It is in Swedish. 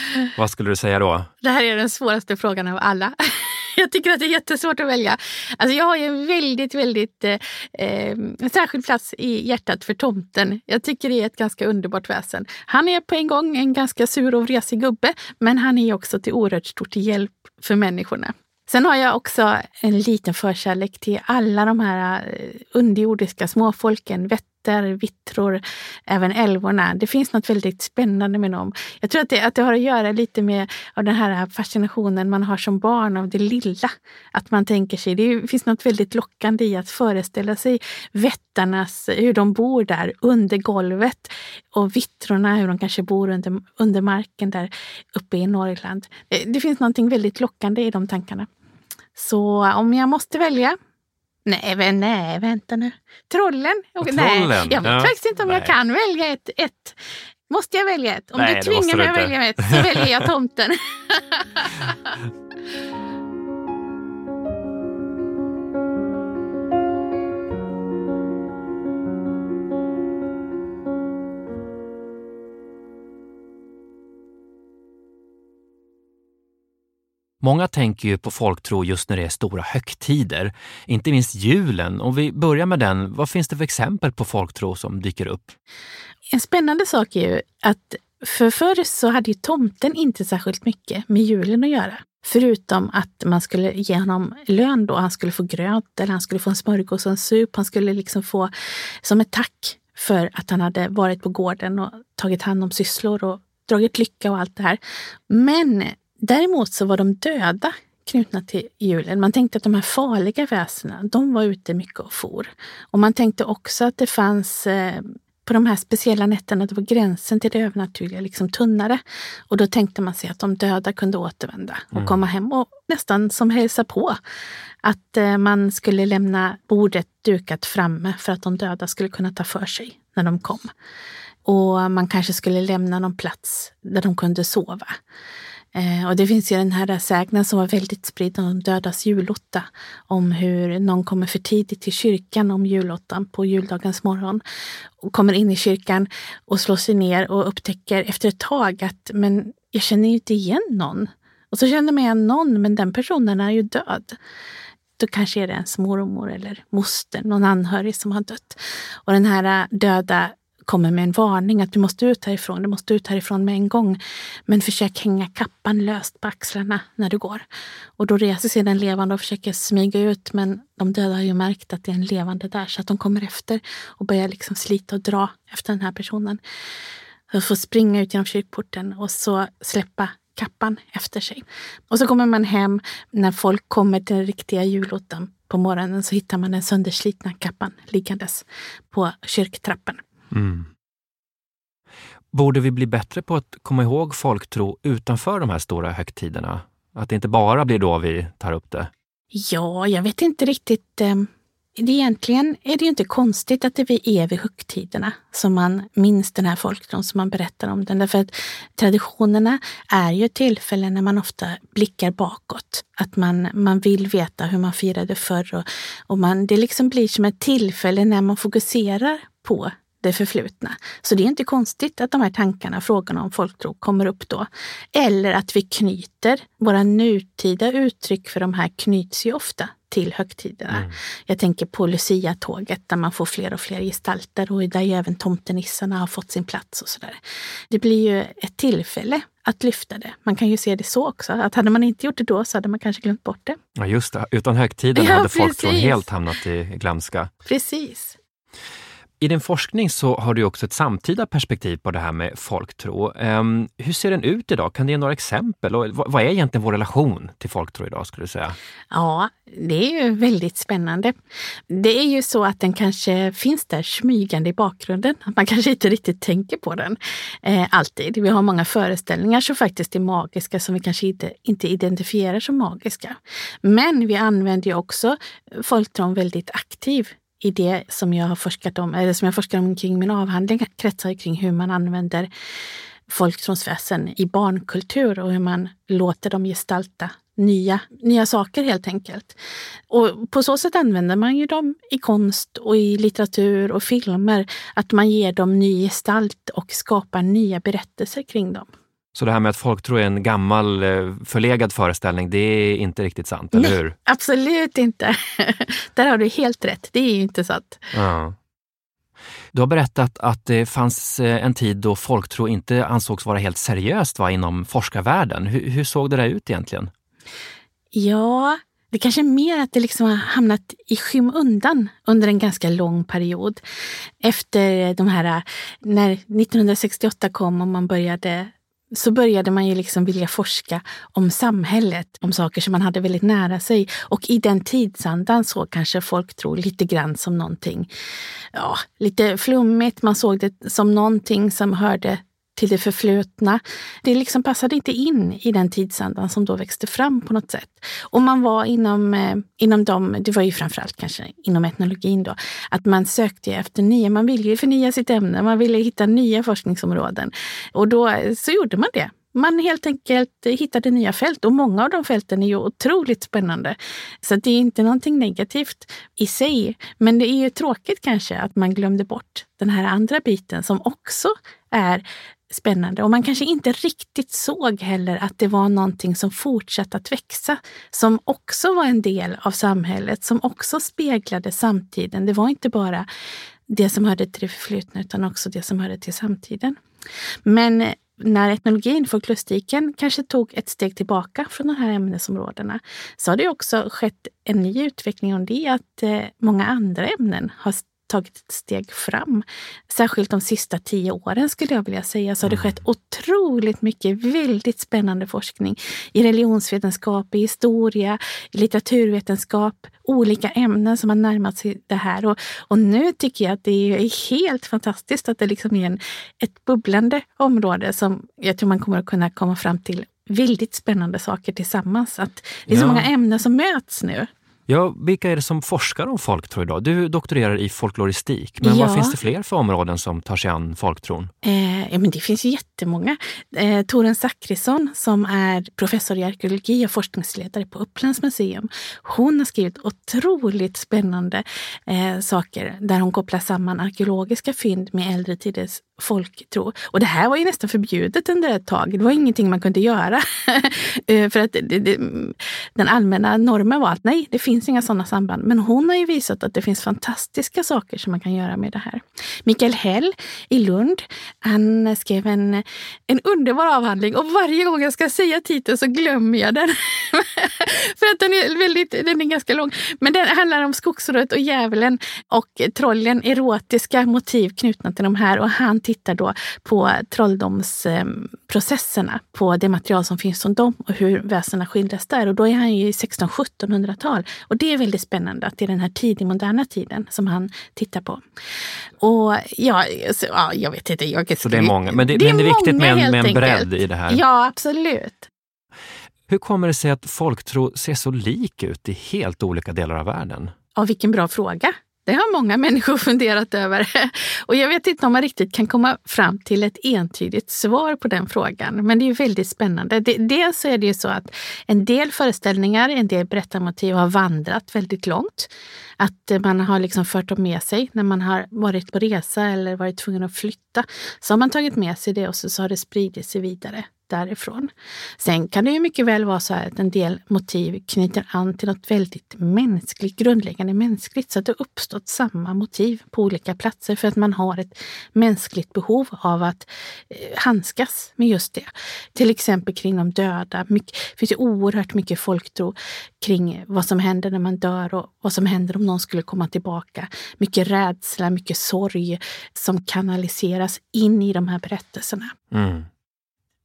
vad skulle du säga då? Det här är den svåraste frågan av alla. Jag tycker att det är jättesvårt att välja. Alltså jag har ju en väldigt, väldigt eh, eh, en särskild plats i hjärtat för tomten. Jag tycker det är ett ganska underbart väsen. Han är på en gång en ganska sur och vresig gubbe, men han är också till oerhört stort hjälp för människorna. Sen har jag också en liten förkärlek till alla de här eh, underjordiska småfolken, vätter, vittror, även älvorna. Det finns något väldigt spännande med dem. Jag tror att det, att det har att göra lite med av den här fascinationen man har som barn av det lilla. Att man tänker sig, det finns något väldigt lockande i att föreställa sig vättarnas, hur de bor där under golvet och vittrorna, hur de kanske bor under, under marken där uppe i Norrland. Det, det finns någonting väldigt lockande i de tankarna. Så om jag måste välja Nej, vä- nej, vänta nu. Trollen? Och- Trollen, Nej, jag vet ja. faktiskt inte om jag Nej. kan välja ett, ett. Måste jag välja ett? Om Nej, du tvingar mig att välja ett så väljer jag tomten. Många tänker ju på folktro just när det är stora högtider, inte minst julen. Om vi börjar med den, vad finns det för exempel på folktro som dyker upp? En spännande sak är ju att för förr så hade ju tomten inte särskilt mycket med julen att göra. Förutom att man skulle ge honom lön då. Han skulle få gröt eller han skulle få en smörgås och en sup. Han skulle liksom få som ett tack för att han hade varit på gården och tagit hand om sysslor och dragit lycka och allt det här. Men däremot så var de döda knutna till julen. Man tänkte att de här farliga väsena, de var ute mycket och for. Och man tänkte också att det fanns eh, på de här speciella nätterna, det var gränsen till det övernaturliga liksom tunnare. Och då tänkte man sig att de döda kunde återvända och komma hem och nästan som hälsa på. Att eh, man skulle lämna bordet dukat framme för att de döda skulle kunna ta för sig när de kom. Och man kanske skulle lämna någon plats där de kunde sova. Eh, och det finns ju den här sägnen som var väldigt spridd om dödas julotta. Om hur någon kommer för tidigt till kyrkan om julottan på juldagens morgon. Och kommer in i kyrkan och slår sig ner och upptäcker efter ett tag att men jag känner ju inte igen någon. Och så känner man igen någon, men den personen är ju död. Då kanske är det ens mormor eller moster, någon anhörig som har dött. Och den här eh, döda kommer med en varning att du måste ut härifrån, du måste ut härifrån med en gång. Men försök hänga kappan löst på axlarna när du går. Och då reser sig den levande och försöker smyga ut men de döda har ju märkt att det är en levande där så att de kommer efter och börjar liksom slita och dra efter den här personen. De får springa ut genom kyrkporten och så släppa kappan efter sig. Och så kommer man hem, när folk kommer till den riktiga julottan på morgonen så hittar man den sönderslitna kappan liggandes på kyrktrappen. Mm. Borde vi bli bättre på att komma ihåg folktro utanför de här stora högtiderna? Att det inte bara blir då vi tar upp det? Ja, jag vet inte riktigt. Ehm, egentligen är det ju inte konstigt att det är vid högtiderna som man minns den här folktron, som man berättar om den. Därför att traditionerna är ju tillfällen när man ofta blickar bakåt. Att man, man vill veta hur man firade förr och, och man, det liksom blir som ett tillfälle när man fokuserar på det förflutna. Så det är inte konstigt att de här tankarna, frågorna om folktro kommer upp då. Eller att vi knyter, våra nutida uttryck för de här knyts ju ofta till högtiderna. Mm. Jag tänker på Lucia-tåget där man får fler och fler gestalter och där ju även tomtenissarna har fått sin plats och sådär. Det blir ju ett tillfälle att lyfta det. Man kan ju se det så också, att hade man inte gjort det då så hade man kanske glömt bort det. Ja, just det. Utan högtiden Ja, hade precis. helt hamnat i glömska. Precis. I din forskning så har du också ett samtida perspektiv på det här med folktro. Um, hur ser den ut idag? Kan du ge några exempel? Och vad är egentligen vår relation till folktro idag skulle du säga? Ja, det är ju väldigt spännande. Det är ju så att den kanske finns där smygande i bakgrunden. Man kanske inte riktigt tänker på den eh, alltid. Vi har många föreställningar som faktiskt är magiska som vi kanske inte, inte identifierar som magiska. Men vi använder ju också folktron väldigt aktivt i det som jag har forskat om, eller som jag forskar om kring min avhandling kretsar kring hur man använder folktronsväsen i barnkultur och hur man låter dem gestalta nya, nya saker helt enkelt. Och på så sätt använder man ju dem i konst och i litteratur och filmer. Att man ger dem ny gestalt och skapar nya berättelser kring dem. Så det här med att folktro är en gammal eh, förlegad föreställning, det är inte riktigt sant, eller hur? Absolut inte. Där har du helt rätt. Det är ju inte sant. Ja. Du har berättat att det fanns eh, en tid då folktro inte ansågs vara helt seriöst va, inom forskarvärlden. Hur, hur såg det där ut egentligen? Ja, det kanske är mer att det liksom har hamnat i skymundan under en ganska lång period. Efter de här, när 1968 kom och man började så började man ju liksom vilja forska om samhället, om saker som man hade väldigt nära sig. Och i den tidsandan så kanske folk tror lite grann som någonting, ja, lite flummigt. Man såg det som någonting som hörde till det förflutna. Det liksom passade inte in i den tidsandan som då växte fram på något sätt. Och man var inom, eh, inom dem, det var ju framförallt kanske inom etnologin då, att man sökte efter nya, man ville ju förnya sitt ämne, man ville hitta nya forskningsområden. Och då eh, så gjorde man det. Man helt enkelt hittade nya fält och många av de fälten är ju otroligt spännande. Så det är inte någonting negativt i sig. Men det är ju tråkigt kanske att man glömde bort den här andra biten som också är spännande. Och man kanske inte riktigt såg heller att det var någonting som fortsatte att växa, som också var en del av samhället, som också speglade samtiden. Det var inte bara det som hörde till det förflutna utan också det som hörde till samtiden. Men eh, när etnologin, folklustiken, kanske tog ett steg tillbaka från de här ämnesområdena så har det också skett en ny utveckling om det att eh, många andra ämnen har tagit ett steg fram. Särskilt de sista tio åren skulle jag vilja säga så har det mm. skett otroligt mycket väldigt spännande forskning i religionsvetenskap, i historia, i litteraturvetenskap, olika ämnen som har närmat sig det här. Och, och nu tycker jag att det är helt fantastiskt att det liksom är en, ett bubblande område som jag tror man kommer att kunna komma fram till väldigt spännande saker tillsammans. Att det är så ja. många ämnen som möts nu. Ja, vilka är det som forskar om folktro idag? Du doktorerar i folkloristik, men ja. vad finns det fler för områden som tar sig an folktron? Eh, ja, men det finns jättemånga. Eh, Torun Zackrisson som är professor i arkeologi och forskningsledare på Upplands museum. Hon har skrivit otroligt spännande eh, saker där hon kopplar samman arkeologiska fynd med äldre tiders folktro. Och det här var ju nästan förbjudet under ett tag. Det var ingenting man kunde göra. Eh, för att det, det, den allmänna normen var att nej, det finns inga sådana samband. Men hon har ju visat att det finns fantastiska saker som man kan göra med det här. Mikael Hell i Lund, han skrev en, en underbar avhandling och varje gång jag ska säga titeln så glömmer jag den. för att den är, väldigt, den är ganska lång. Men den handlar om skogsrået och djävulen och trollen, erotiska motiv knutna till de här. Och han tittar då på trolldomsprocesserna, på det material som finns om dem och hur väsena skildras där. Och då är han ju i 1600-1700-tal. Och det är väldigt spännande att det är den här tidig moderna tiden som han tittar på. Och ja, så, ja jag vet inte. Jag så det är många, men det, det, men det är viktigt med en, med en bredd i det här? Ja, absolut. Hur kommer det sig att folktro ser så lik ut i helt olika delar av världen? Ja, vilken bra fråga. Det har många människor funderat över. Och jag vet inte om man riktigt kan komma fram till ett entydigt svar på den frågan. Men det är ju väldigt spännande. Dels är det ju så att en del föreställningar, en del berättarmotiv har vandrat väldigt långt. Att man har liksom fört dem med sig när man har varit på resa eller varit tvungen att flytta. Så har man tagit med sig det och så, så har det spridit sig vidare därifrån. Sen kan det ju mycket väl vara så att en del motiv knyter an till något väldigt mänskligt, grundläggande mänskligt, så att det uppstått samma motiv på olika platser för att man har ett mänskligt behov av att eh, handskas med just det. Till exempel kring de döda. det finns ju oerhört mycket folktro kring vad som händer när man dör och vad som händer om någon skulle komma tillbaka. Mycket rädsla, mycket sorg som kanaliseras in i de här berättelserna. Mm